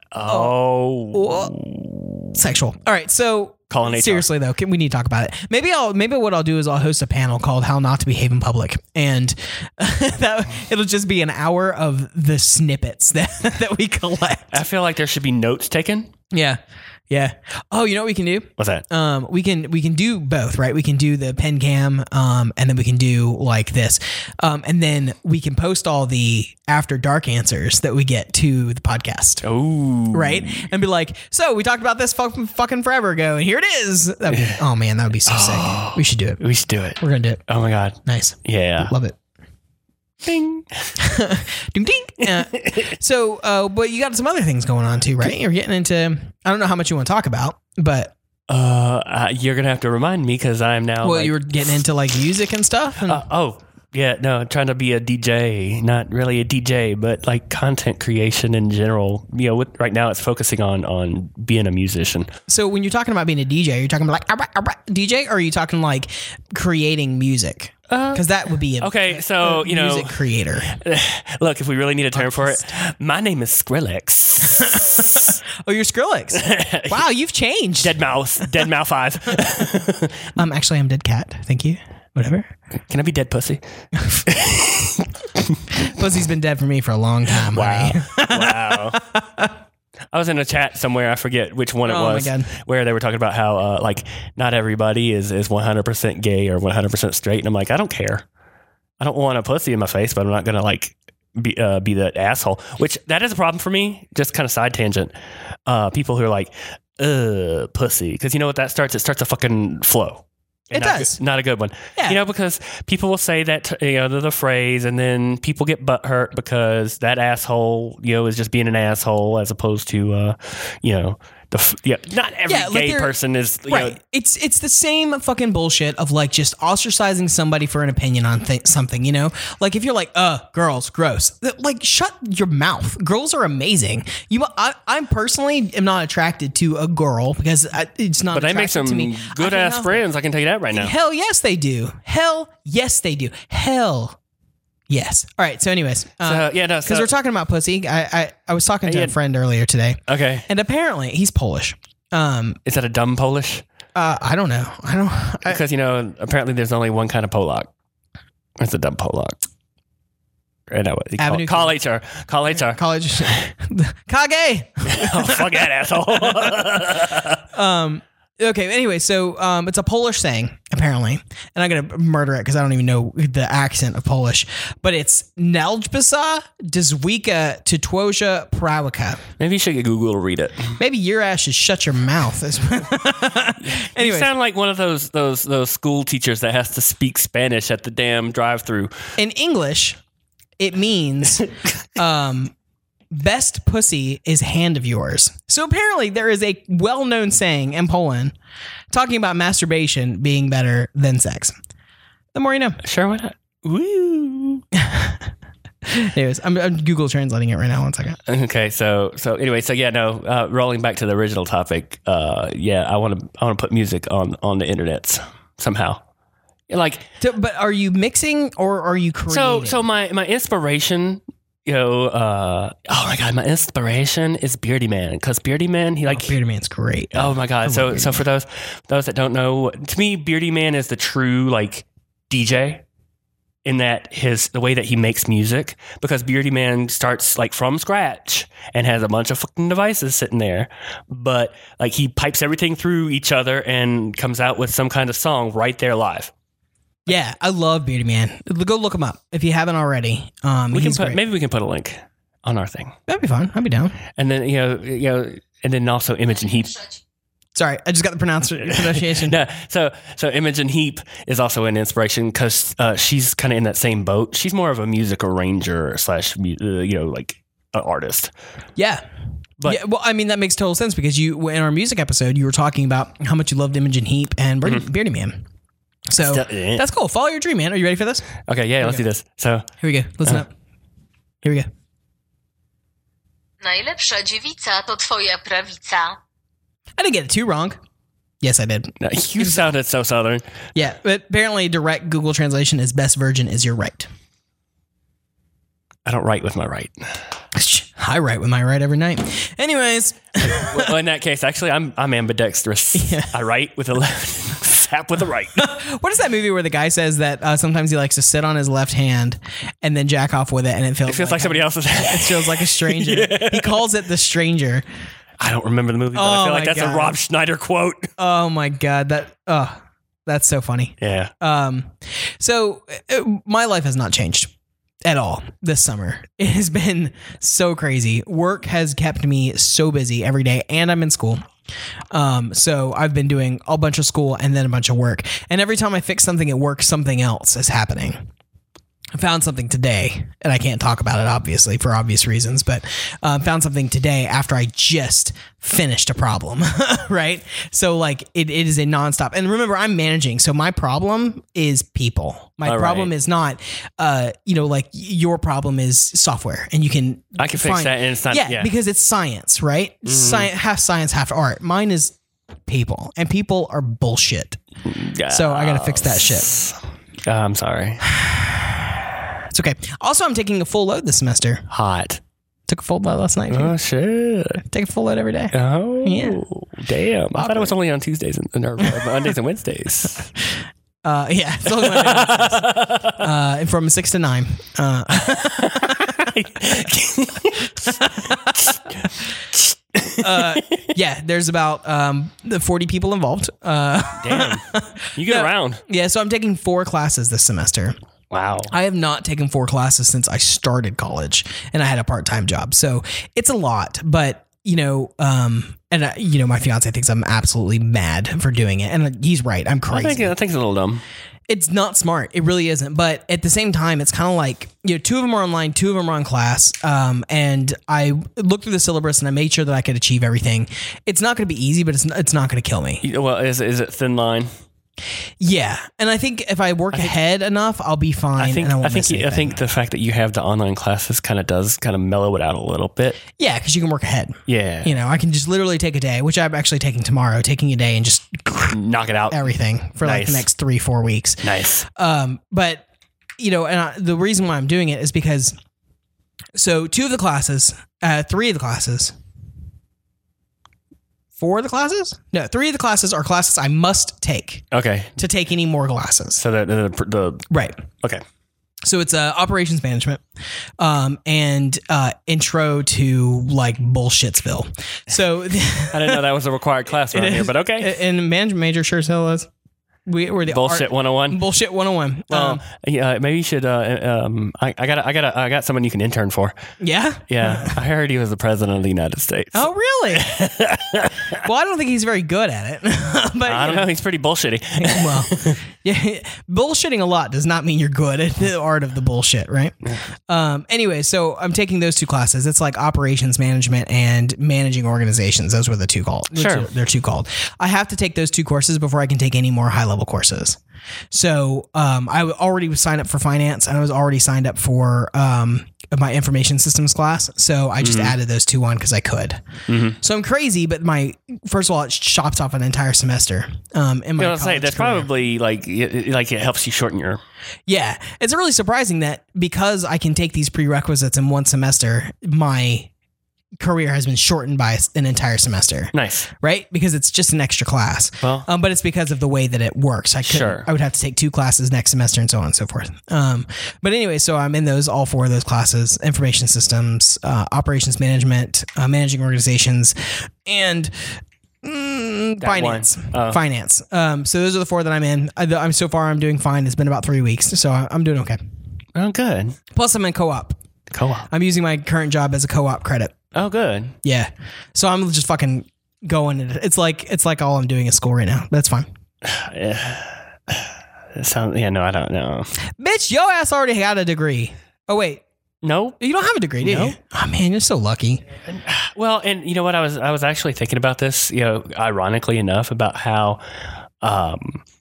oh. sexual. All right, so Call an HR. seriously though, can, we need to talk about it. Maybe I'll maybe what I'll do is I'll host a panel called "How Not to Behave in Public," and that it'll just be an hour of the snippets that that we collect. I feel like there should be notes taken. Yeah, yeah. Oh, you know what we can do? What's that? Um, we can we can do both, right? We can do the pen cam, um, and then we can do like this, um, and then we can post all the after dark answers that we get to the podcast. Oh, right? And be like, so we talked about this fucking, fucking forever ago, and here it is. That'd be- oh man, that would be so Oh. sick. We should do it. We should do it. We're gonna do it. Oh my god. Nice, Yeah. love it. Bing. Ding ding. Uh, so, uh, but you got some other things going on too, right? You're getting into. I don't know how much you want to talk about, but Uh, uh, you're gonna have to remind me because I'm now. well, Oh, like- you were getting into like music and stuff. And, Uh, oh, yeah, no, trying to be a DJ, not really a DJ, but like content creation in general. You know, with, right now it's focusing on on being a musician. so, when you're talking about being a DJ, you're talking about like "Ah, rah, ah, rah," DJ, or are you talking like creating music? Because that would be a, Uh, Okay, so you know, music creator. look, if we really need a term for it, my name is Skrillex. Oh, you're Skrillex. wow, you've changed. Dead mouse, dead mouth five. Um, actually, I'm dead cat. Thank you. Whatever. Can I be dead pussy? Pussy's been dead for me for a long time. Wow. wow. I was in a chat somewhere, I forget which one it Oh my was, God. where they were talking about how uh, like not everybody is is 100% gay or 100% straight, and I'm like, I don't care. I don't want a pussy in my face, but I'm not gonna like be uh, be that asshole. Which that is a problem for me. Just kind of side tangent. Uh, people who are like, uh, pussy, because you know what that starts? It starts a fucking flow. And It not a does. good- not a good one. Yeah. You know, because people will say that, you know, the, the phrase, and then people get butt hurt because that asshole, you know, is just being an asshole as opposed to, uh, you know, the, f- yeah, not every Yeah, like gay they're- person is, you Right. know, It's it's the same fucking bullshit of like just ostracizing somebody for an opinion on th- something, you know? Like if you're like, "Uh, girls, gross." th- Like shut your mouth. Girls are amazing. You I I personally am not attracted to a girl because I, it's not but they make some attractive to me. I good cannot- ass friends. I can tell you that right now. Hell yes they do. Hell yes they do. Hell yes. All right, so anyways, um, So, because yeah, no, so, we're talking about pussy. I, I I was talking to Yeah. a friend earlier today. okay. And apparently he's Polish. Um, Is that a dumb Polish? uh, I don't know. I don't. I, Because, you know, apparently there's only one kind of Polak. It's a dumb Polak. I know what. Avenue Call, call HR. Call HR. college, Kage. oh, fuck that asshole. Um, Okay. Anyway, so um, it's a Polish saying apparently, and I'm gonna murder it because I don't even know the accent of Polish. But it's Nelbisa Dzwika Titwoja Prawika. Maybe you should get Google to read it. Maybe your ass should shut your mouth. You anyway, sound like one of those those those school teachers that has to speak Spanish at the damn drive-through. in English, it means um, best pussy is hand of yours. So apparently, there is a well known saying in Poland talking about masturbation being better than sex. The more you know. Sure, why not? Woo. Anyways, I'm, I'm Google translating it right now. One second. Okay, so so anyway, so yeah, no. Uh, rolling back to the original topic, uh, yeah, I want to I want to put music on on the internet somehow. Like So- but are you mixing or are you creating? so so my my inspiration, you know, uh, oh my god, my inspiration is Beardy Man because Beardy Man he like Oh, Beardy Man's great. Oh my god! So Beardy so for those those that don't know, to me, Beardy Man is the true like DJ in that his the way that he makes music because Beardy Man starts like from scratch and has a bunch of fucking devices sitting there, but like he pipes everything through each other and comes out with some kind of song right there live. Yeah, I love Beardy Man. Go look him up if you haven't already. Um, We can he's put great. maybe we can put a link on our thing, That'd be fun. I'd be down. and then you know you know, and then also Imogen Heap. Sorry, I just got the pronounce- pronunciation. No, so so Imogen Heap is also an inspiration because uh, she's kind of in that same boat. She's more of a music arranger slash mu- uh, you know like an artist. Yeah. But- yeah, well, I mean that makes total sense because you in our music episode you were talking about how much you loved Imogen Heap and Beardy, Mm-hmm. Beardy Man. So Stu- that's cool. Follow your dream, man. Are you ready for this? eh. Okay, yeah, let's do this. So Here we go. Listen Uh-huh. up. Here we go. Najlepsza dziewica to twoja prawica. I didn't get it too wrong. Yes, I did. no, you sounded so southern. Yeah, but apparently direct Google translation is best virgin is your right. I don't write with my right. I write with my right every night. Anyways, well, in that case, actually, I'm I'm ambidextrous. Yeah. Oh I write with the left, sap with the right. what is that movie where the guy says that uh, sometimes he likes to sit on his left hand and then jack off with it, and it feels, It feels like somebody else's. it feels like a stranger. He calls it the stranger. I don't remember the movie, but Oh I feel like my that's God. a Rob Schneider quote. Oh my god, that oh, that's so funny. Yeah, Um, so uh, my life has not changed at all this summer. It has been so crazy. Work has kept me so busy every day, and I'm in school. Um, so I've been doing a bunch of school and then a bunch of work. And every time I fix something at work, something else is happening. I found something today, and I can't talk about it obviously for obvious reasons, but um, found something today after I just finished a problem, right? So like it, it is a nonstop. And remember, I'm managing, so my problem is people. My All right. problem is not, uh, you know, like y- your problem is software, and you can I can fix find- that, and it's not. yeah, Yeah, Mm-hmm. because it's science, right? Sci- half science, half art. Mine is people, and people are bullshit. So I gotta fix that shit. Uh, I'm sorry. It's okay. Also, I'm taking a full load this semester. Hot. Took a full load last night. Oh shit. Take a full load every day. Oh Yeah. damn! I thought it was only on Tuesdays and or Mondays and Wednesdays. Uh, yeah, it's only Monday and Wednesdays. uh, and from six to nine. Uh, uh, yeah, there's about um, the 40 people involved. Uh, damn, you get around. yeah, so I'm taking four classes this semester. Wow. I have not taken four classes since I started college and I had a part time job. So it's a lot, but you know, um, and I, you know, my fiance thinks I'm absolutely mad for doing it. And uh, he's right. I'm I crazy. think I think it's a little dumb. it's not smart. It really isn't. But at the same time, it's kind of like you know, two of them are online, two of them are on class. Um, and I looked through the syllabus and I made sure that I could achieve everything. It's not going to be easy, but it's it's not going to kill me. You- Well, is is it thin line? Yeah, and I think if I work ahead enough, I'll be fine. I think and I, won't I think miss you- I anything. think the fact that you have the online classes kind of does kind of mellow it out a little bit. yeah, because you can work ahead. Yeah. You know, I can just literally take a day, which I'm actually taking tomorrow, taking a day and just Knock it out. everything for like the Nice. next three four weeks. Nice. Um, but you know, and I, the reason why I'm doing it is because so two of the classes, uh, three of the classes, four of the classes, no, three of the classes are classes I must take Okay. to take any more classes. So the the, the Right. okay. So it's uh, operations management um, and uh, intro to like bullshitsville. So I didn't know that was a required class around here, but okay. and management major sure as hell is. We, we're the Bullshit art- 101. bullshit 101. Well, um, Uh, yeah, maybe you should. Uh, um, I, I got, I got, I got someone you can intern for. yeah. Yeah, I heard he was the president of the United States. Oh really? well, I don't think he's very good at it. but I don't you know. He's pretty bullshitty. well, yeah, bullshitting a lot does not mean you're good at the art of the bullshit, right? Um, anyway, so I'm taking those two classes. It's like operations management and managing organizations. Those were the two called. the Sure. two- they're two called. I have to take those two courses before I can take any more high level courses. So um, I w- already was signed up for finance, and I was already signed up for um, my information systems class. So I Mm-hmm. just added those two on because I could. So I'm crazy, but my first of all, it chops off an entire semester. Um, in my You know, I'll say college that's career. probably like, it, it- like it helps you shorten your. Yeah, it's really surprising that because I can take these prerequisites in one semester, my career has been shortened by an entire semester, Nice. right? Because it's just an extra class. Well. um, but it's because of the way that it works. I could, Sure. I would have to take two classes next semester and so on and so forth. Um, but anyway, so I'm in those all four of those classes: information systems, uh, operations management, uh, managing organizations, and. mm, That finance, one. Oh. finance. Um, so those are the four that I'm in. I, I'm so far. I'm doing fine. It's been about three weeks, so I- I'm doing okay. Oh, good. Plus, I'm in co-op. Co-op. I'm using my current job as a co-op credit. Oh, good. Yeah, so I'm just fucking going. at it. It's like it's like all I'm doing is school right now. That's fine. That sounds. Yeah. No, I don't know. Bitch, your ass already got a degree. Oh wait, Nope. you don't have a degree, do No. you? Oh man, you're so lucky. Well, and you know what? I was I was actually thinking about this, you know, ironically enough, about how um